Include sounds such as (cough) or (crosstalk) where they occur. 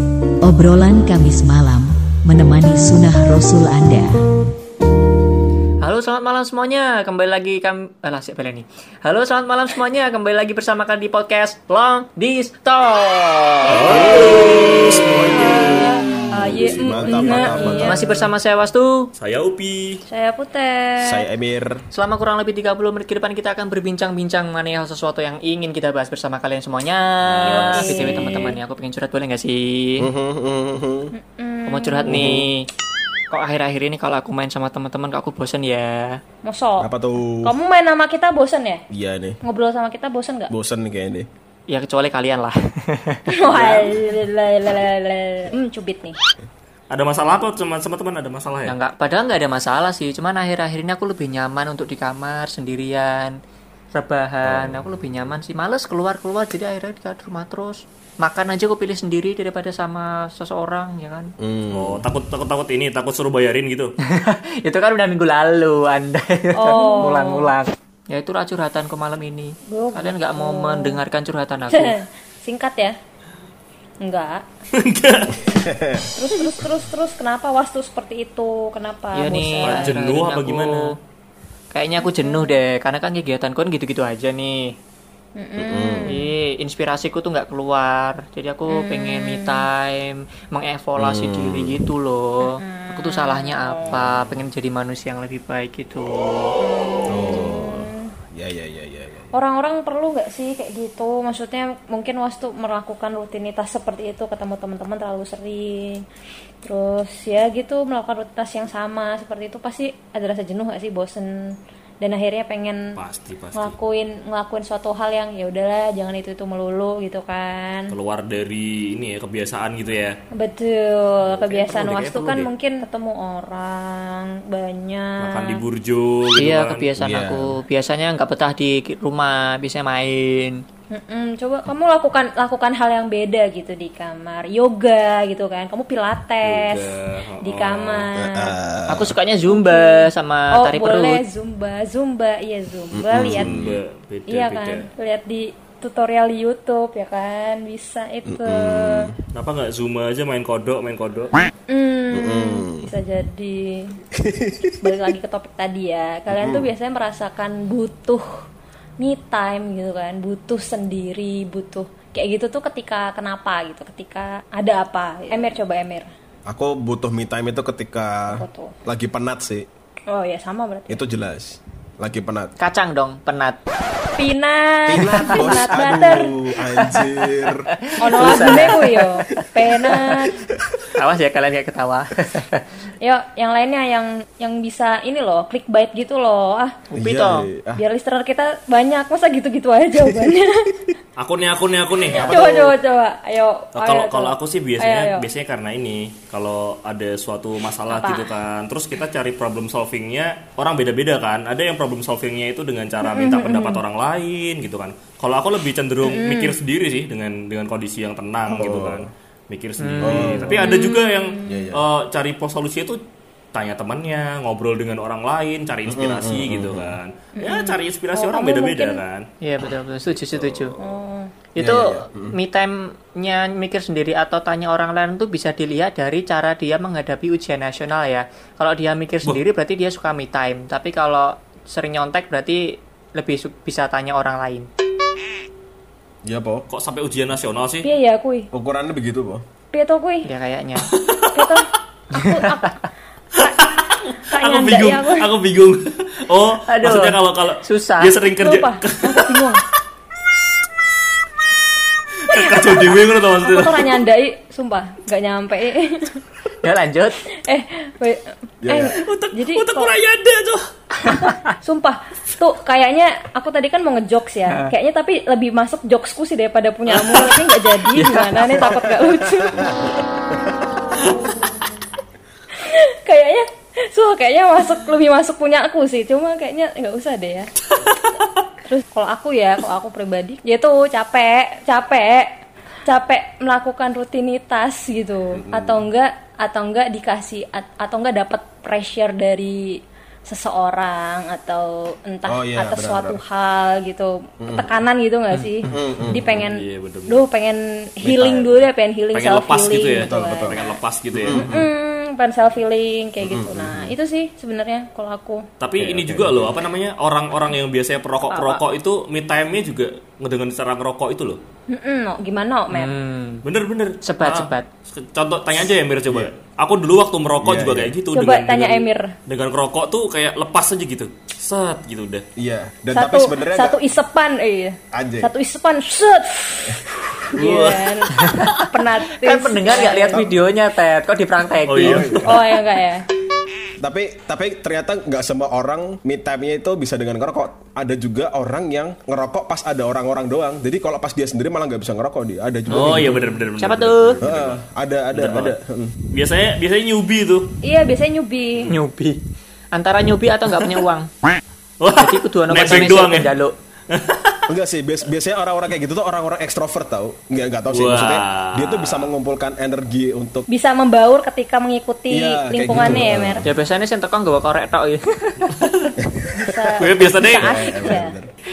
Obrolan Kamis malam menemani sunnah Rasul Anda. Halo selamat malam semuanya. Kembali lagi kami alah siapa ini. Halo selamat malam semuanya. Kembali lagi bersama kami di podcast Long Dis Talk Mantap, mantap, iya. Masih bersama saya Wastu Saya Upi. Saya Putih. Saya Emir. Selama kurang lebih 30 menit ke depan kita akan berbincang-bincang mengenai hal sesuatu yang ingin kita bahas bersama kalian semuanya Yoi. BTW teman-teman ya aku pengen curhat boleh gak sih Aku mau curhat nih Kok akhir-akhir ini kalau aku main sama teman-teman kok aku bosen ya Mosok. Apa tuh? Kamu main sama kita bosen ya? Iya nih. Ngobrol sama kita bosen nggak? Bosen nih kayaknya nih. Ya kecuali kalian lah. (laughs) Hmm, cubit nih. Ada masalah apa sama sama teman ada masalah Ya ya? enggak, padahal nggak ada masalah sih. Cuman akhir-akhir ini aku lebih nyaman untuk di kamar sendirian, rebahan. Aku lebih nyaman sih. Males keluar-keluar jadi akhirnya di rumah terus. Makan aja aku pilih sendiri daripada sama seseorang, ya kan? Hmm. Oh, takut takut takut ini, takut suruh bayarin gitu. (laughs) itu kan udah minggu lalu, Anda. Oh. (laughs) Ngulang-ngulang. Ya itu curhatanku malam ini. Oh, Kalian nggak mau mendengarkan curhatan aku? (laughs) Singkat ya? Enggak. (laughs) Terus terus terus terus kenapa wastu seperti itu? Kenapa? Iya nih. jenuh apa aku- gimana? Kayaknya aku jenuh deh, karena kan kegiatanku kan gitu-gitu aja nih. Jadi inspirasiku tuh nggak keluar. Jadi aku pengen me time, mengevaluasi diri gitu loh. Aku tuh salahnya apa? Pengen jadi manusia yang lebih baik gitu. Ya ya ya ya. Orang-orang perlu nggak sih kayak gitu? Maksudnya mungkin wastu melakukan rutinitas seperti itu ketemu teman-teman terlalu sering. Terus ya gitu melakukan rutinitas yang sama seperti itu pasti ada rasa jenuh nggak sih bosen dan akhirnya pengen Pasti pasti. ngelakuin ngelakuin suatu hal yang ya udahlah jangan itu itu melulu gitu kan. Keluar dari ini ya kebiasaan gitu ya. Betul, Kayak kebiasaan perlu kan deh. mungkin ketemu orang banyak. Makan di burjo gitu iya kan. kebiasaan Iya. aku. Biasanya nggak betah di rumah, biasanya main. Mm-mm, coba kamu lakukan lakukan hal yang beda gitu di kamar, yoga gitu kan, kamu pilates Yoga, di kamar. Aku sukanya zumba sama Oh tari boleh. perut. zumba, zumba, iya zumba. Lihat, Zumba, beda, iya beda. kan, lihat di tutorial YouTube ya kan, bisa itu. Kenapa nggak zuma aja? Main kodok, main kodok? Hmm, bisa jadi. Balik lagi ke topik tadi ya. Kalian tuh biasanya merasakan butuh me time gitu kan, butuh sendiri, butuh kayak gitu tuh ketika kenapa gitu, ketika ada apa. Emir coba Emir. Aku butuh me time itu ketika lagi penat sih. Oh ya sama berarti. Itu jelas. Lagi penat. Kacang dong, penat. Pinat, Bos, pinat butter. aduh, anjir. Ono yo. Penat. Awas ya kalian kayak ketawa. (laughs) Yo, yang lainnya yang yang bisa ini loh, clickbait gitu loh. Ah, Upi Iya, toh. iya. Ah, biar listener kita banyak. Masa gitu-gitu aja jawabannya? (laughs) Aku nih, aku nih, aku nih. Apa coba tuh? coba coba ayo Nah, kalau ayo, kalau aku sih biasanya Ayo, ayo. biasanya karena ini kalau ada suatu masalah Apa? gitu kan terus kita cari problem solvingnya orang beda-beda kan ada yang problem solvingnya itu dengan cara minta pendapat orang lain gitu kan kalau aku lebih cenderung mikir sendiri sih dengan dengan kondisi yang tenang gitu kan mikir sendiri tapi ada juga yang iya. eh, cari pos solusi itu tanya temannya ngobrol dengan orang lain cari inspirasi gitu kan ya cari inspirasi Oh, orang beda-beda mungkin- kan Iya betul betul setuju setuju. Oh. Itu Iya, iya, me time-nya mikir sendiri atau tanya orang lain tuh bisa dilihat dari cara dia menghadapi ujian nasional ya. Kalau dia mikir sendiri berarti dia suka me time. Tapi kalau sering nyontek berarti lebih bisa tanya orang lain. Iya, Po. kok sampai ujian nasional sih piye ya kui Ukurannya begitu, Po. piye to kui Ya kayaknya. (laughs) piye to aku aku kak aku nyanda bingung ya aku aku bingung oh Aduh, maksudnya kalau kalau susah. dia sering kerja lupa aku bingung kacau dewe ngono tau aku maksudnya tuh nyandai sumpah nggak nyampe Ya lanjut. eh wait, Ya, eh ya. utak jadi utak kok- kurang ada tuh (laughs) sumpah tuh kayaknya aku tadi kan mau ngejokes ya. Kayaknya tapi lebih masuk jokesku sih daripada punyamu tapi nggak jadi (laughs) gimana nih? Takut gak lucu? (laughs) Kayaknya so kayaknya masuk lebih masuk punya aku sih. Cuma kayaknya nggak usah deh ya. Terus kalau aku ya kalau aku pribadi ya tuh capek capek. Capek melakukan rutinitas gitu. Atau enggak atau enggak dikasih at- atau enggak dapat pressure dari seseorang atau entah Oh, iya, atas benar, suatu benar. hal gitu tekanan gitu nggak sih? Dia pengen Iya, bener, bener. duh pengen healing time. dulu ya pengen healing pengen self lepas healing gitu ya. gitu kan. pengen lepas gitu ya. Hmm, pengen self healing kayak gitu. Nah itu sih sebenarnya kalau aku. Tapi ini juga loh apa namanya orang-orang yang biasanya perokok perokok itu me time-nya juga dengan cara ngerokok itu loh. Mm-mm, no, gimana Mer? Hmm. bener-bener. Sebat, Ah, sebat. contoh tanya aja ya Emir coba aku dulu waktu merokok Iya, juga iya. kayak gitu Coba tanya Emir. dengan ngerokok tuh kayak lepas aja gitu set gitu udah Iya, dan satu tapi sebenarnya satu nggak- isepan eh Anjay. satu isepan set (laughs) Iya kan? Penatis. Kan pendengar nggak lihat videonya, Ted. Kok dipraktekin? Oh, iya. Oh ya enggak ya. Tapi tapi ternyata nggak semua orang me time-nya itu bisa dengan ngerokok. Ada juga orang yang ngerokok pas ada orang-orang doang. Jadi kalau pas dia sendiri malah nggak bisa ngerokok dia. Ada juga. oh iya gitu. bener-bener bener, Siapa bener. tuh? Heeh, ada ada Bener ada. banget. Hmm. biasanya biasanya newbie tuh Iya biasanya nyubi. Nyubi. Antara nyubi atau nggak punya uang. Wah, Jadi kudu ono doang ya. (laughs) Enggak sih, bias- biasanya orang-orang kayak gitu tuh orang-orang ekstrovert tau. Nggak nggak tahu sih Wah. maksudnya. Dia tuh bisa mengumpulkan energi untuk Bisa membaur ketika mengikuti Iya, kayak lingkungannya gitu. ya Mer. Ya biasanya sing teko nggawa korek tok ya. Bisa, Gue (laughs) biasanya bisa asik ya.